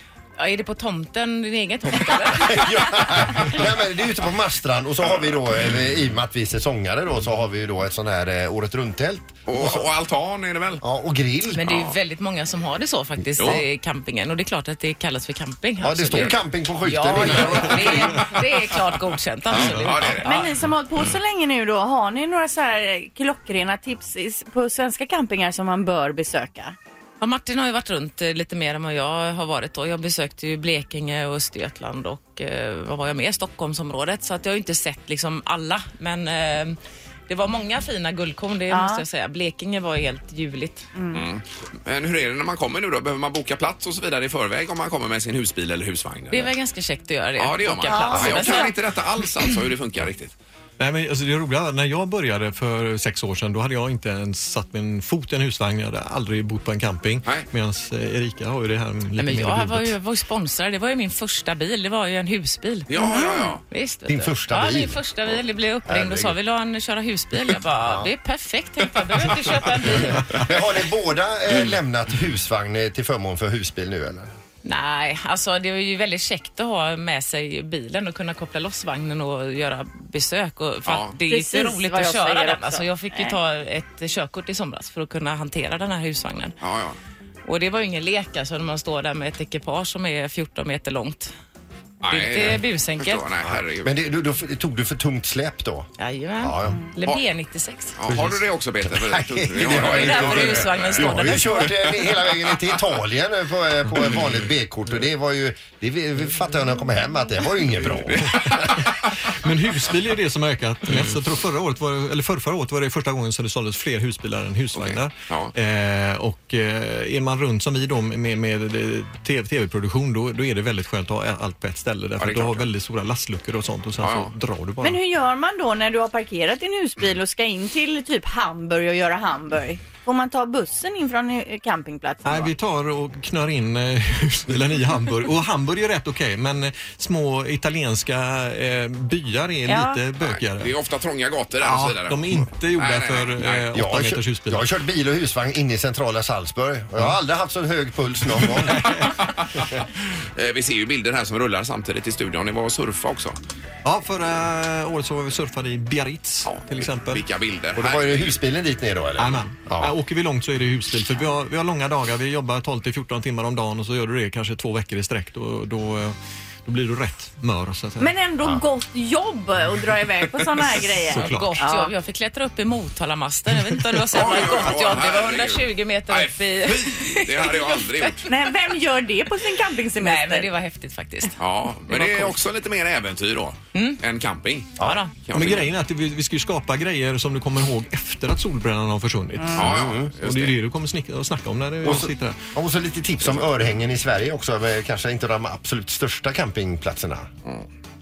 Ja, är det på tomten, din egen tomt? Nej, men det är ute på Marstrand och så har vi då, eh, i och med att vi är säsongare då, så har vi ju då ett sån här eh, året runt-tält. Och, altan är det väl? Ja, och grill. Men det är ju väldigt många som har det så faktiskt, Ja. eh, campingen. Och det är klart att det kallas för camping. Ja, det står absolut. camping på skylten. Ja, ja, det, är, det är klart godkänt, absolut. Ja, det är Men ni som har hållit på så länge nu då, har ni några så här eh, klockrena tips i- på svenska campingar som man bör besöka? Ja, Martin har ju varit runt eh, lite mer än vad jag har varit då. Jag besökte ju Blekinge och Östergötland och eh, vad var jag mer? Stockholmsområdet. Så att jag har ju inte sett liksom alla. Men eh, det var många fina guldkorn, det Ja. måste jag säga. Blekinge var ju helt ljuvligt. Mm. Men hur är det när man kommer nu då? Behöver man boka plats och så vidare i förväg om man kommer med sin husbil eller husvagn? Det var ganska käckt att göra det. Ja, det gör man. Boka plats. Ja, jag kan inte detta alls alltså, hur det funkar riktigt. Nej, men alltså det roliga, när jag började för sex år sedan då hade jag inte ens satt min fot i en husvagn. Jag hade aldrig bott på en camping. Medan eh, Erika har ju det här lite Nej, men mer jag i var blodet. ju, var ju sponsrad. Det var ju min första bil. Det var ju en husbil. Mm, Ja, ja, ja. Visst, vet Din du. första Ja, bil. min första bil. Det blev uppringd och sa Herregud. vill du ha en, köra husbil? Jag bara, det är perfekt tänkte jag. Behöver inte köpa en bil. Men har ni båda eh, lämnat husvagn eh, till förmån för husbil nu eller? Nej, alltså det är ju väldigt käckt att ha med sig bilen och kunna koppla loss vagnen och göra besök. Och, för Ja. att det är Precis inte roligt vad att jag köra säger den. också. Alltså jag fick ju Nej. ta ett körkort i somras för att kunna hantera den här husvagnen. Ja, ja. Och det var ju ingen lek alltså när man står där med ett ekipage som är 14 meter långt. det Nej, är inte jag busenkelt. Men det, du, då, tog du för tungt släp då? Jajamän. Ja, ja. Eller B96. Ja, har du det också Peter? Nej, det har jag inte. Därför husvagnen står Jag har där. ju kört eh, hela vägen ner till Italien eh, på, eh, på ett vanligt B-kort och det var ju, det vi- vi fattade jag när jag kom hem att det var ju inget bra. Men husbil är det som har ökat mest. Jag tror förra året var, eller förra, förra året var det första gången som det såldes fler husbilar än husvagnar. Eh, och eh, är man runt som vi då med, med eh, TV- tv-produktion då, då är det väldigt skönt att ha allt på ett ställe. Därför det är att du har klart, ja. väldigt stora lastluckor och sånt och sen Ja, så drar du bara. Men hur gör man då när du har parkerat din husbil och ska in till typ Hamburg och göra Hamburg? Får man ta bussen in från eh, campingplatsen? Nej, då? vi tar och knör in eh, husbilen i Hamburg. Och Hamburg är rätt okej, men eh, små italienska eh, byar är Ja. lite bökigare. Det är ofta trånga gator där Ja, och så vidare. de är inte gjorda för, eh, Jag har, 8 meters kört, husbil. jag har kört bil och husvagn inne i centrala Salzburg och jag har aldrig haft så hög puls någon gång. Eh, Vi ser ju bilder här som rullar samtidigt i studion. Ni var och surfa också. Ja, förra året så var vi surfade i Biarritz till exempel. Vilka bilder. Och då var ju husbilen dit ner då eller? Jajamän. Ja. Åker vi långt så är det husbil. För vi har, vi har långa dagar, vi jobbar 12 till 14 timmar om dagen och så gör du det kanske två veckor i sträck. Då, då, eh, då blir du rätt mör så att säga. Men ändå gott jobb att dra iväg på sådana här grejer. Såklart. Gott Ja. jobb. Jag fick klättra upp i Motalamasten. Jag vet inte om du har sett vad gott jobb. Det var 120 meter upp i... Det hade jag aldrig gjort. Nej, vem gör det på sin campingsemester? Nej, men det var häftigt faktiskt. Ja, men var det är coolt. också lite mer äventyr då. Mm. Än camping. Ja, då. Ja, men grejen är att vi, vi ska ju skapa grejer som du kommer ihåg efter att solbrännan har försvunnit. Mm. Ja, ja, just och det är det du kommer snick- att snacka om när du Och så, sitter här. och så lite tips om örhängen i Sverige också, med kanske inte de absolut största campingplatserna.